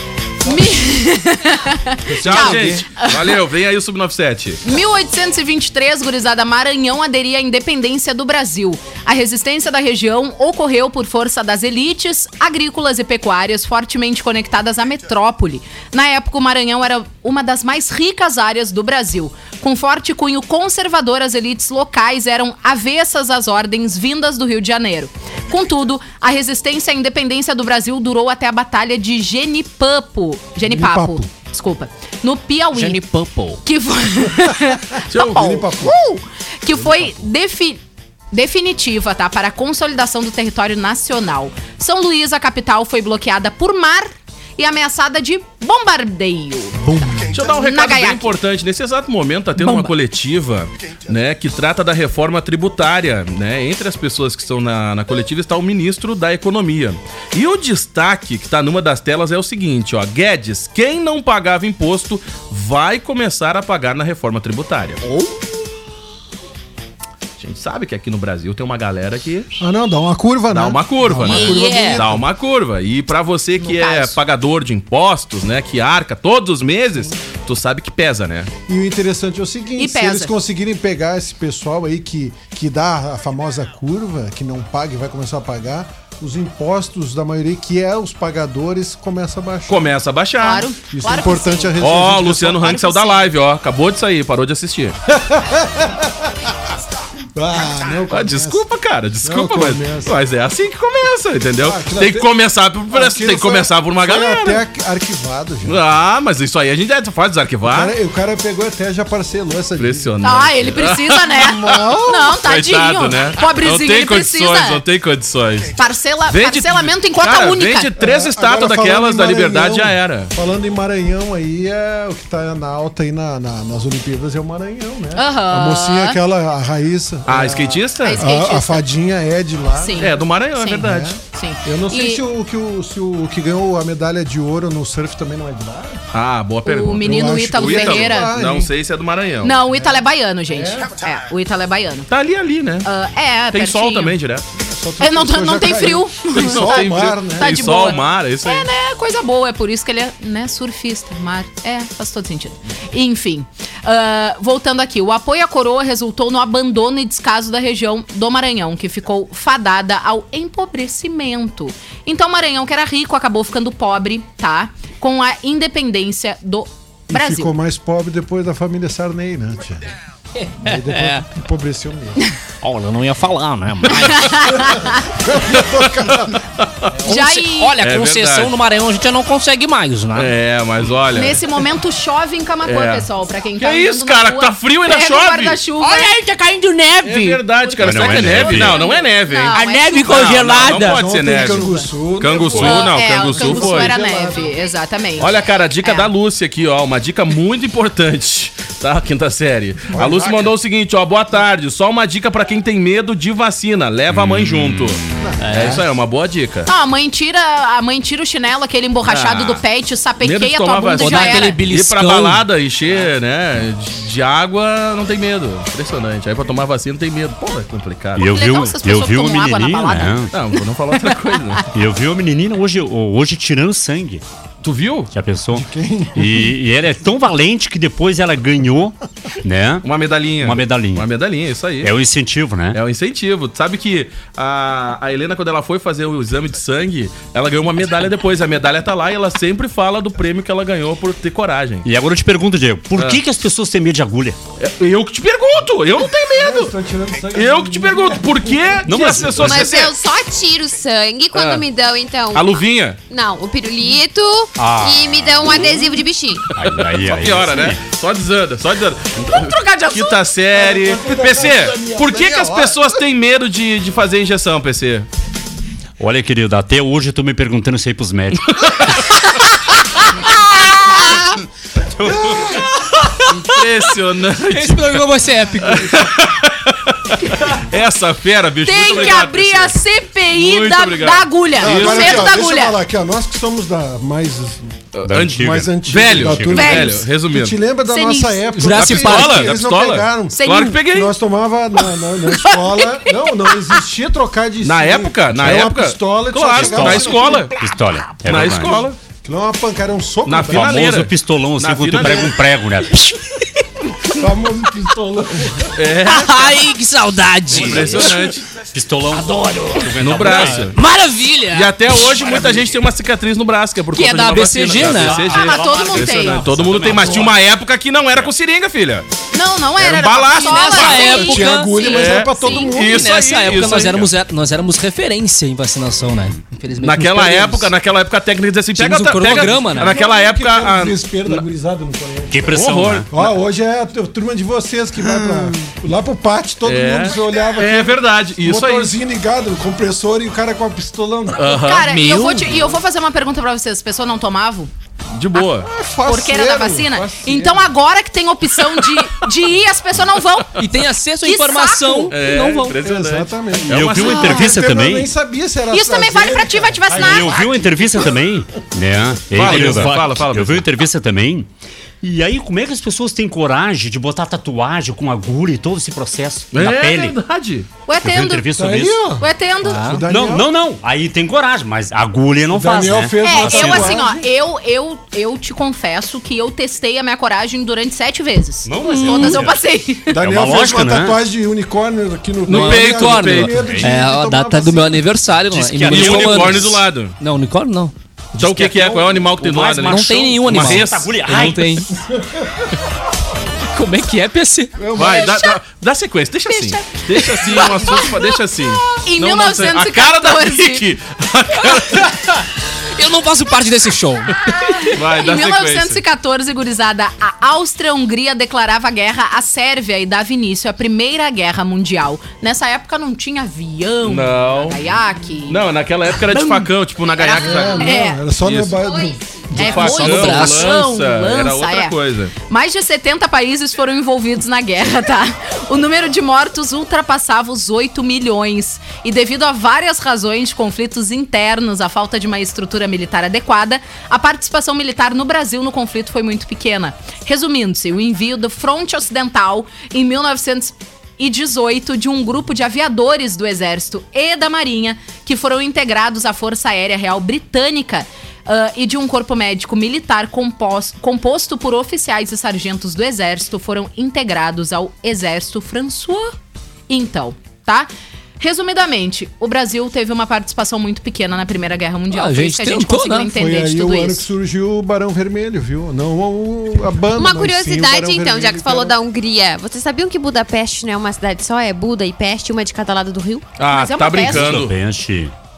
Tchau, Tchau. Tá gente. Valeu. Vem aí o Sub97. 1823, gurizada Maranhão aderia à independência do Brasil. A resistência da região ocorreu por força das elites agrícolas e pecuárias fortemente conectadas à metrópole. Na época, o Maranhão era uma das mais ricas áreas do Brasil. Com forte cunho conservador, as elites locais eram avessas às ordens vindas do Rio de Janeiro. Contudo, a resistência à independência do Brasil durou até a Batalha de Genipapo. Genipapo. Genipapo. Desculpa. No Piauí Jenny Pumple. que foi Tchau, Vini Papu. Uh! que foi defi- definitiva, tá, para a consolidação do território nacional. São Luís, a capital, foi bloqueada por mar e ameaçada de bombardeio. Deixa eu dar um recado bem Nagayaki. importante. Nesse exato momento tá tendo uma coletiva, né, que trata da reforma tributária, né? Entre as pessoas que estão na, na coletiva está o ministro da Economia. E o destaque que tá numa das telas é o seguinte, ó, Guedes, quem não pagava imposto vai começar a pagar na reforma tributária. Ou a gente sabe que aqui no Brasil tem uma galera que Ah, não, dá uma curva, Dá né? uma curva, né? curva Yeah. bonita. Dá uma curva. E pra você que No é caso. pagador de impostos, né, que arca todos os meses, tu sabe que pesa, né? E o interessante é o seguinte: E se pesa. eles conseguirem pegar esse pessoal aí que, que dá a famosa curva, que não paga e vai começar a pagar, os impostos da maioria, que é os pagadores, começa a baixar. Começa a baixar. Claro. Isso claro é que importante sim. a gente. Ó, a o gente Luciano claro Rank saiu que da sim. live, ó. Acabou de sair, parou de assistir. Ah, não, Ah, começa. desculpa, cara, desculpa, Não, mas, começa. mas é assim que começa, entendeu? Ah, aquilo tem que até- começar por, por- tem Aquilo que foi- começar por uma foi é Até galera. arqui- arquivado, já. Ah, mas isso aí a gente já faz O desarquivar. cara, é o cara pegou até já parcelou essa Ah. dívida. Impressionante. Ah, ele precisa, né? Não, não tadinho. Coitado, né? Pobrezinho, não tem ele condições, precisa. não tem condições. Parcela, parcelamento em cota cara, única. É. Vende três estátuas Agora, falando daquelas em da Maranhão, liberdade já era. Falando em Maranhão aí, é o que tá na alta aí na- na- nas Olimpíadas é o Maranhão, né? Aham. A mocinha aquela, a Raíssa. Ah, a- skatista? A skate- A, a fadinha é de lá. Sim. É, do Maranhão, é Sim. verdade. Sim. Eu não sei E se, o, que o- se o que ganhou a medalha de ouro no surf também não é de lá. Ah, boa pergunta. o menino acho que Ítalo O Ítalo, Ferreira. Não sei se é do Maranhão. Não, o Ítalo é baiano, gente. É, o Ítalo é baiano. Tá ali, ali, né? Ah, é, Tem sol pertinho. também direto. Só tu- É, não, só não já tem caiu. frio. Tem sol, sol, tem mar, frio. né? Tá Tem de sol, boa. mar, é isso aí. É, né? Coisa boa. É por isso que ele é né, surfista. Mar. É, faz todo sentido. Enfim. ah, voltando aqui. O apoio à coroa resultou no abandono e descaso da região do Maranhão, que ficou fadada ao empobrecimento. Então, Maranhão, que era rico, acabou ficando pobre, tá? Com a independência do E Brasil. ficou mais pobre depois da família Sarney, né, tia? Aí É. depois empobreceu mesmo. Olha, eu não ia falar, né? Mas... Já Conce- em- É Olha, a verdade. concessão no Maranhão a gente já não consegue mais, né? É, mas olha. Nesse momento chove em Camacuã, É. pessoal. Pra quem Que tá andando isso, na cara? rua, Tá frio e ainda pega o chove? guarda-chuva. aí, tá caindo É neve! verdade, cara. Mas Será não que é é neve? neve. Não, não é neve, hein? Não, é chuva. Não, não pode ser Ontem, neve. Canguçu, Canguçu, Ah, não. é, Canguçu, o Canguçu foi. era neve, exatamente. Olha, cara, a dica É. da Lúcia aqui, ó. Uma dica muito importante. tá? Quinta série. A Lúcia mandou o seguinte, ó. Boa tarde. Só uma dica pra quem tem medo de vacina. Leva a Hum. mãe junto. É, isso aí, é uma boa dica. Não, a mãe tira, a mãe tira o chinelo, aquele emborrachado Ah. do pé e te medo de sapequeia a tua tomar bunda e vacina. já era. Ir pra balada, encher, né? De, de água, não tem medo. Impressionante. Aí pra tomar vacina tem medo. Pô, é complicado. E eu vi, legal um- essas eu pessoas vi que uma tomam água na menininha, balada. né? Não, vou não falar outra coisa. né? E eu vi uma menina hoje, hoje tirando sangue. Tu viu? Já pensou? E, e ela é tão valente que depois ela ganhou, né? Uma medalhinha. Uma medalhinha. Uma medalhinha, isso aí. É o incentivo, né? É um incentivo. Tu sabe que a, a Helena, quando ela foi fazer o exame de sangue, ela ganhou uma medalha depois. A medalha tá lá e ela sempre fala do prêmio que ela ganhou por ter coragem. E agora eu te pergunto, Diego, Ah. por que, que as pessoas têm medo de agulha? É, Eu que te pergunto, eu não tenho medo. Estão tirando sangue. Eu que te pergunto, por que, Não, que mas- as pessoas Mas recebem? eu só tiro sangue quando Ah. me dão, então. A luvinha. Não, o pirulito Ah, Ah. e me dão um adesivo de bichinho. Aí, aí, aí. Piora, né? Só desanda, só desanda. Vamos trocar de assunto. é Quinta série. PC, por que, que as pessoas têm medo de, de fazer injeção, PC? Olha, querido, até hoje eu tô me perguntando isso aí pros médicos. Impressionante. Esse programa vai ser épico. Essa fera, bicho. muito Tem que obrigado, abrir a PC. CPI Muito da, obrigado. Ah. da agulha, Não, do agora aqui, centro ó, da deixa eu falar agulha. aqui, ó, nós que somos da mais Da antiga. mais antigo. Velho, da turma. velho, resumindo. Tu te lembra da Senis. nossa época? Jurassic Eles não Park. pegaram, Eles não Pistola? pegaram. Sem um. Claro mim. que peguei. Nós tomava na, na- na escola. não, não existia trocar de Na sangue. época, na Era época. Uma pistola, tu só claro, chegava na lá- escola. Pistola. é na verdade. escola. Aquilo é uma pancada, é um soco. Na no braço. finaleira. Famoso pistolão, assim, Na quando tu prega finaleira. um prego, né? Famoso pistolão. Ai, que saudade. Impressionante. Pistolão. Adoro. No braço. Maravilha. E é até hoje muita gente tem uma cicatriz no braço, que é por Que conta é da de uma ABCG, vacina, né? da ABCG. Ah, mas todo mundo tem. Impressionante. Todo mundo tem, mas tinha uma época que não era com seringa, filha. Não, não é. Era um era. balaço, uma nessa pistola, sim. época. Tinha agulha, mas É, era pra todo sim. mundo. Isso nessa aí, época isso nós, aí, éramos, é, nós éramos referência em vacinação, né? Infelizmente. Naquela nos perdemos. época, né? naquela época a técnica dizia assim, pega... Tínhamos um pega- cronograma, né? Naquela época... Que foi o a- desespero da gurizada no colégio. Que pressão, Horror. né? Ó, hoje é a t- turma de vocês que vai pra, lá pro pátio, todo É. mundo se olhava É verdade, isso aí. motorzinho ligado, compressor e o cara com a pistola. na- Ah, Cara, e eu, Meu. vou te- e eu vou fazer uma pergunta pra vocês. As pessoas não tomavam? De boa. Porque era da vacina? Então agora que tem opção de, de ir, as pessoas não vão. E tem acesso à Que informação, saco. É, não vão. Exatamente. E eu vi um uma entrevista Eu nem também. sabia se era Isso também vale pra ti, vai te vacinar. E eu vi uma entrevista também, né? Ei, Fala, querido, Bruno, fala, fala, Eu Bruno. vi uma entrevista também. E aí, como é que as pessoas têm coragem de botar tatuagem com agulha e todo esse processo na pele? Eu É verdade. O vi uma etendo. entrevista Ah. sobre Aí, isso. ó. O etendo. Não, não, não. Aí tem coragem, mas agulha não faz, Daniel né? fez uma É, eu tatuagem. assim, ó, eu, eu, eu te confesso que eu testei a minha coragem durante sete vezes. Não, mas é Todas óbvio. eu passei. É Daniel uma fez lógica, uma né? tatuagem de unicórnio aqui no, No peito, eu no tenho peito. medo de- É de a tomar data do vacina. meu aniversário, né? que Em ali E Minas o unicórnio Romanas. do lado. Não, unicórnio não. Então o que, que é? Qual é o animal que tem do mais lado? ali? Não tem nenhum animal. Uma res. Agulha. Eu Ai. não tem. Como é que é, PC? Vai, dá, dá, dá sequência, deixa assim. Deixa assim, um assunto, pra- deixa assim. Em Não, não sei. 1914. A cara da Vicky! Eu não faço parte desse show. É Vai, dá Em sequência. 1914, gurizada, a Áustria-Hungria declarava guerra à Sérvia e dava início à Primeira Guerra Mundial. Nessa época não tinha avião, Não. caiaque. Não, naquela época era de facão, tipo na gaiaca. Ah, não, sabe? É. era só Isso. no ba- É, Facão, foi no braço. facão, lança, era outra é. coisa. Mais de 70 países foram envolvidos na guerra, tá? O número de mortos ultrapassava os 8 milhões. E devido a várias razões de conflitos internos, a falta de uma estrutura militar adequada, a participação militar no Brasil no conflito foi muito pequena. Resumindo-se, o envio do fronte ocidental em 1900 e 18 de um grupo de aviadores do Exército e da Marinha que foram integrados à Força Aérea Real Britânica ah, e de um corpo médico militar compos- composto por oficiais e sargentos do Exército foram integrados ao Exército François. Então, tá? Resumidamente, o Brasil teve uma participação muito pequena na Primeira Guerra Mundial. Ah, a Foi gente isso que tentou, conseguiu né? Foi entender é de aí tudo o ano que isso. surgiu o Barão Vermelho, viu? Não o- a banda. Uma mas sim o curiosidade, Barão então, já que Vermelho, é tu falou era- da Hungria. Vocês sabiam que Budapeste não é uma cidade só? É Buda e Peste, uma de cada lado do rio? Ah, Mas é uma tá festa. brincando. Peste.